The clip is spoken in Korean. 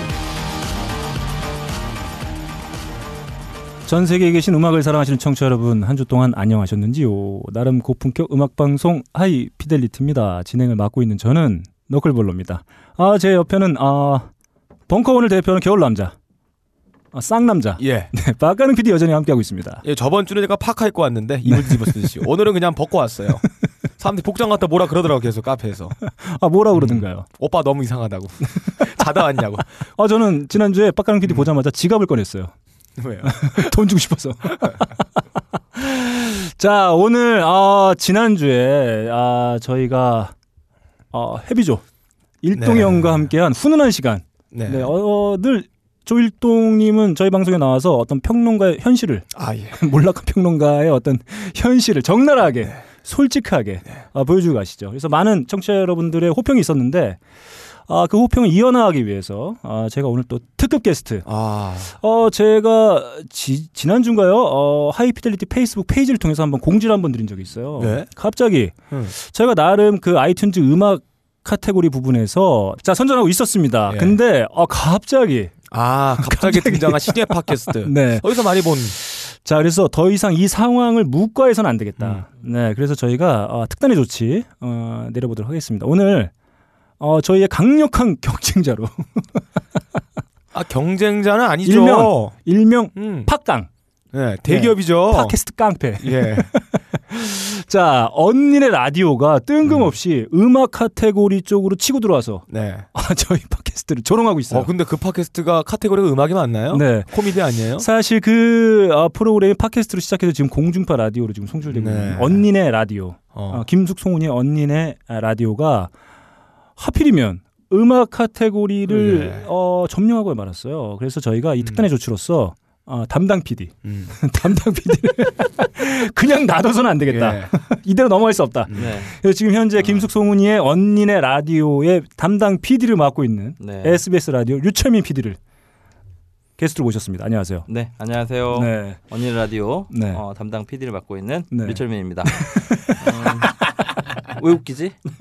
전 세계에 계신 음악을 사랑하시는 청취자 여러분 한 주 동안 안녕하셨는지요? 나름 고품격 음악 방송 하이 피델리티입니다. 진행을 맡고 있는 저는 너클볼로입니다. 아 제 옆에는 아 벙커 오늘 대표는 겨울 남자, 아, 쌍 남자, 예. 네, 박가능 PD 여전히 함께하고 있습니다. 예, 저번 주는 제가 파카 입고 네. 왔는데 이불 뒤집어쓰듯이 오늘은 그냥 벗고 왔어요. 사람들이 복장 같다 뭐라 그러더라고 계속 카페에서 아 뭐라 그러던가요? 오빠 너무 이상하다고 자다 왔냐고 아 저는 지난주에 박가능 음. PD 보자마자 지갑을 꺼냈어요. 왜요? 돈 주고 싶어서. 자, 오늘 아 지난주에 아 저희가 어 해비조 일동이 네. 형과 함께한 훈훈한 시간. 네. 네. 어, 늘 조일동님은 저희 방송에 나와서 어떤 평론가의 현실을 아 예. 몰락한 평론가의 어떤 현실을 적나라하게 네. 솔직하게 아, 보여주고 가시죠. 그래서 많은 청취자 여러분들의 호평이 있었는데 아, 그 호평을 이어나가기 위해서 아, 제가 오늘 또 특급 게스트 아 어, 제가 지, 지난주인가요? 어, 하이피델리티 페이스북 페이지를 통해서 한번 공지를 한번 드린 적이 있어요. 네. 갑자기 음. 제가 나름 그 아이튠즈 음악 카테고리 부분에서 자 선전하고 있었습니다. 예. 근데 어 갑자기 아 갑자기 등장한 신예 팟캐스트. 네. 어디서 많이 본 자 그래서 더 이상 이 상황을 묵과해서는 안 되겠다. 음. 네. 그래서 저희가 어, 특단의 조치 어, 내려보도록 하겠습니다. 오늘 어, 저희의 강력한 경쟁자로 아, 경쟁자는 아니죠. 일명. 일명 음. 팟깡 네, 대기업이죠. 팟캐스트 깡패 예. 자, 언니네 라디오가 뜬금없이 음. 악 카테고리 쪽으로 치고 들어와서 네. 아, 저희 팟캐스트를 조롱하고 있어요. 어 근데 그 팟캐스트가 카테고리가 음악이 맞나요? 네. 코미디 아니에요? 사실 그 아, 프로그램이 팟캐스트로 시작해서 지금 공중파 라디오로 지금 송출되고 네. 있는 언니네 라디오. 어. 아, 김숙 송은이의 언니네 라디오가 하필이면 음악 카테고리를 네. 어, 점령하고 말았어요. 그래서 저희가 이 특단의 조치로서 아, 담당 PD, 음. 담당 PD를 그냥 놔둬서는 안 되겠다. 예. 이대로 넘어갈 수 없다. 네. 그래서 지금 현재 김숙송은이의 언니네 라디오의 담당 PD를 맡고 있는 네. SBS 라디오 유철민 PD를 게스트로 모셨습니다. 안녕하세요. 네, 안녕하세요. 네. 언니 라디오 네. 어, 담당 PD를 맡고 있는 네. 류철민입니다. 음, 왜 웃기지?